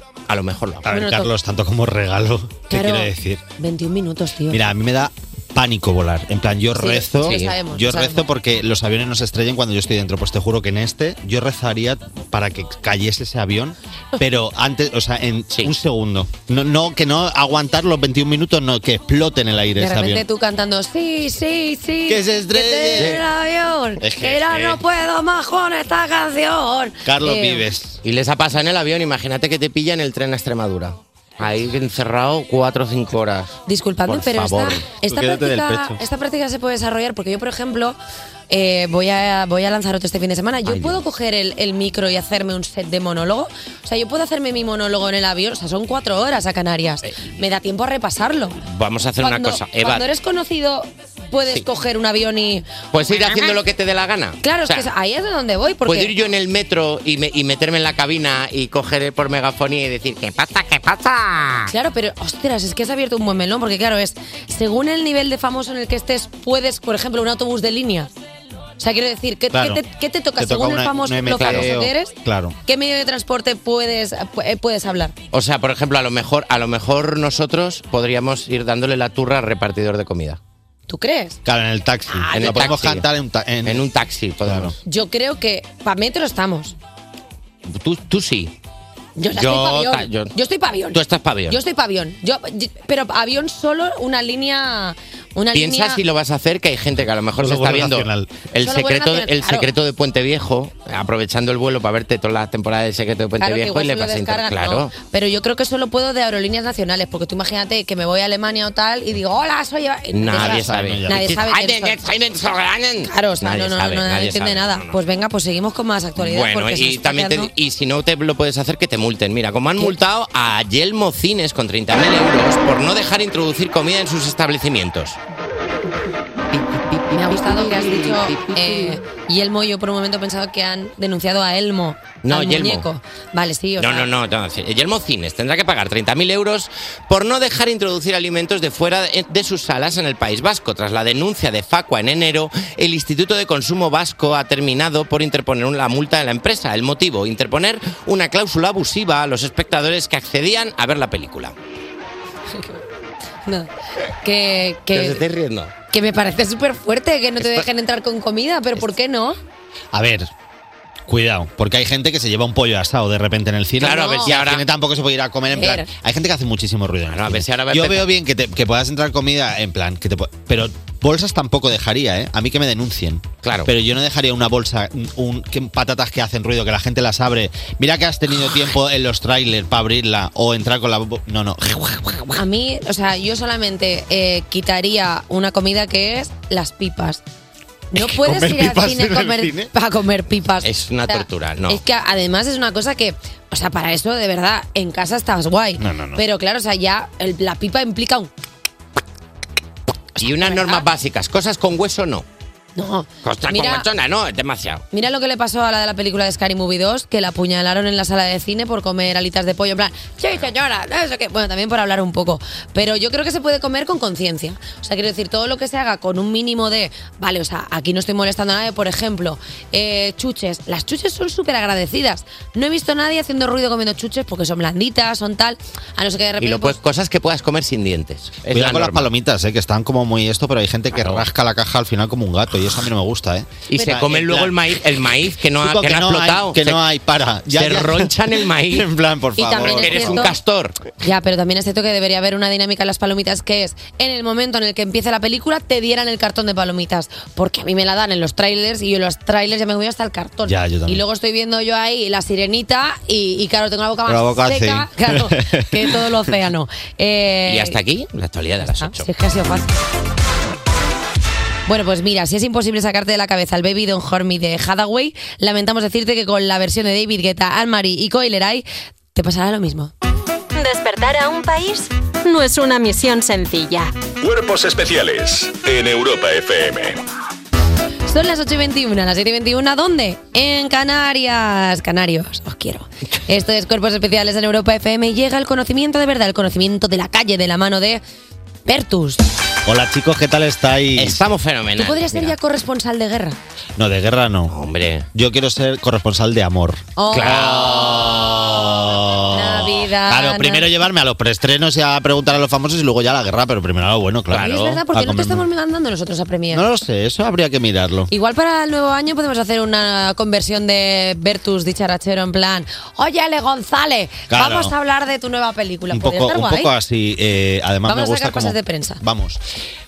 a lo mejor lo hago. A ver, Bueno, to- Carlos, tanto como regalo, ¿qué Claro. quiere decir? 21 minutos, tío. Mira, a mí me da pánico volar. En plan, yo Sí, rezo. sí, lo sabemos, yo lo sabemos. rezo porque los aviones no se estrellen cuando yo estoy dentro. Pues te juro que en este yo rezaría para que cayese ese avión, pero antes, o sea, en un segundo. No, no, que no aguantar los 21 minutos, no, que explote en el aire de ese repente avión. tú cantando, sí, sí, sí. Que se estrelle. te- el avión. Es que- Era, eh. no puedo más con esta canción. Eh, Vives. Y les ha pasado en el avión, imagínate que te pillan el tren a Extremadura. Ahí encerrado 4 o 5 horas. Disculpadme, Por pero esta, favor. esta Quédate del práctica, pecho. esta práctica se puede desarrollar porque yo, por ejemplo, eh, voy, a, voy a lanzar otro este fin de semana. Yo Ay, puedo coger el, el micro y hacerme un set de monólogo. O sea, yo puedo hacerme mi monólogo en el avión. O sea, son cuatro horas a Canarias. Me da tiempo a repasarlo. Vamos a Eh, hacer una cosa. Eva, cuando eres conocido, puedes coger un avión y. ¿puedes ir haciendo lo que te dé la gana? Claro, O sea, es que es- ahí es de donde voy. Porque Puedo ir yo en el metro y, me- y meterme en la cabina y coger por megafonía y decir, ¿qué pasa? ¿Qué pasa? Claro, pero ostras, es que has abierto un buen melón, porque claro, es según el nivel de famoso en el que estés, puedes, por ejemplo, un autobús de línea. O sea, quiero decir, ¿qué, Claro. qué te, qué te toca Te toca según una- el famoso, una lo famoso MT o- que eres? Claro. ¿Qué medio de transporte puedes, eh, puedes hablar? O sea, por ejemplo, a lo mejor, a lo mejor nosotros podríamos ir dándole la turra al repartidor de comida. Ah, ¿Tú crees? Claro, en el taxi. en La el podemos taxi. cantar en un, ta- en- En un taxi, podemos. Yo creo que para metro estamos. Tú, tú sí. Yo, ya Yo estoy ta- pavión. yo- Yo, estoy pavión. Tú estás pavión. Yo estoy pavión. Yo, yo- pero avión solo una línea. Una Piensa línea... si lo vas a hacer, que hay gente que a lo mejor se Solo está vuelo viendo nacional. el Solo vuelo secreto, de- nacional, el claro. secreto de Puente Viejo, aprovechando el vuelo para verte toda la temporada del secreto de Puente Claro, que Viejo y igual le se lo pasa inter- descargan, Claro. no. Pero yo creo que solo puedo de aerolíneas nacionales, porque tú imagínate que me voy a Alemania o tal y digo, hola, soy... Eva-". Y Nadie sabes. sabe. Nadie sabe Ay, quién de- soy. de- de- Claro, o sea, Nadie no, no, sabe, no, no, nadie entiende sabe. nada. Pues venga, pues seguimos con más actualidad. Bueno, porque se nos y está también te- quedando- y si no te lo puedes hacer que te multen. Mira, como han multado a Yelmo Cines con 30.000 euros por no dejar introducir comida en sus establecimientos. Me ha gustado que has dicho eh, Yelmo, yo por un momento he pensado que han denunciado a Elmo. No, al Yelmo. muñeco. Vale, sí, o No, sea, no, no, no. Guillermo Cines tendrá que pagar 30.000 euros por no dejar introducir alimentos de fuera de de sus salas en el País Vasco. Tras la denuncia de Facua en enero, el Instituto de Consumo Vasco ha terminado por interponer una multa a la empresa. El motivo, interponer una cláusula abusiva a los espectadores que accedían a ver la película. no. Que, ¿Os que, estáis riendo? que me parece súper fuerte que no te dejen entrar con comida, pero ¿por qué no? A ver, cuidado, porque hay gente que se lleva un pollo asado de repente en el cine. Claro, a ver si Y al ahora- cine tampoco se puede ir a comer en Ver. plan. Hay gente que hace muchísimo ruido. en el cine. Yo Pepe- veo bien que, te- que puedas entrar comida en plan. que te po- Pero bolsas tampoco dejaría, ¿eh? A mí que me denuncien. Claro. Pero yo no dejaría una bolsa, un, que- patatas que hacen ruido, que la gente las abre. Mira que has tenido tiempo en los trailers para abrirla o entrar con la. bo- No, no. A mí, o sea, yo solamente eh, quitaría una comida que es las pipas. No puedes comer ir al pipas cine, en el comer- cine. a comer pipas. Es una O sea, tortura, no. Es que además es una cosa que, o sea, para eso de verdad, en casa estás guay. No, no, no. Pero claro, o sea, ya el- la pipa implica un... Y unas normas básicas, cosas con hueso no. No. Cosas Mira- con huesona no, es demasiado. Mira lo que le pasó a la de la película de Scary Movie 2, que la apuñalaron en la sala de cine por comer alitas de pollo. En plan, sí, señora, no sé qué. Bueno, también por hablar un poco. Pero yo creo que se puede comer con conciencia. O sea, quiero decir, todo lo que se haga con un mínimo de, vale, o sea, aquí no estoy molestando a nadie. Por ejemplo, eh, chuches. Las chuches son súper agradecidas. No he visto a nadie haciendo ruido comiendo chuches porque son blanditas, son tal. A no ser que de Y repente. lo pues, puedes, cosas que puedas comer sin dientes. Es Cuidado la con las norma. palomitas, eh, que están como muy esto, pero hay gente que rasca la caja al final como un gato y eso a mí no me gusta. Eh. Y se comen luego el maíz, el maíz que no ha, Chico, que que no ha no hay- explotado. que Se- no hay, para. Ya, se ya. ronchan el maíz. En plan, por Y también favor. es Eres un cierto- castor. Ya, pero también es cierto que debería haber una dinámica en las palomitas que es, en el momento en el que empiece la película, te dieran el cartón de palomitas. Porque a mí me la dan en los trailers y yo en los trailers ya me voy hasta el cartón. Ya, yo Y también. luego estoy viendo yo ahí la sirenita y, y claro, tengo la boca más Con la boca seca así. claro, que todo Ah, el océano. Eh, Y hasta aquí, la actualidad de las 8. si es que ha sido fácil. Bueno, pues mira, si es imposible sacarte de la cabeza el Baby Don't Hurt Me de Hathaway, lamentamos decirte que con la versión de David Guetta, Anne-Marie y Coileray, te pasará lo mismo. Despertar a un país no es una misión sencilla. Cuerpos especiales en Europa FM. Son las 8 y 21, las 7 y 21, ¿dónde? En Canarias. Canarios, os quiero. Esto es Cuerpos Especiales en Europa FM y llega el conocimiento de verdad, el conocimiento de la calle, de la mano de Bertus. Hola chicos, ¿qué tal estáis? Estamos Tú fenomenal. podrías ser ya corresponsal de guerra. No, de guerra no. Hombre. Yo quiero ser corresponsal de amor. Oh. Claro. Navidad, Oh, Claro, primero Navidad. llevarme a los preestrenos y a preguntar a los famosos y luego ya a la guerra, pero primero a lo bueno, claro. Y es verdad, A porque no te comerme. estamos mandando nosotros a premiar. No lo sé, eso habría que mirarlo. Igual para el nuevo año podemos hacer una conversión de Bertus dicharachero en plan, oye Ale González, Claro. vamos a hablar de tu nueva película. Un Podría poco, estar un guay. poco así. eh, además, Vamos me a gusta sacar cosas como- de prensa. Vamos.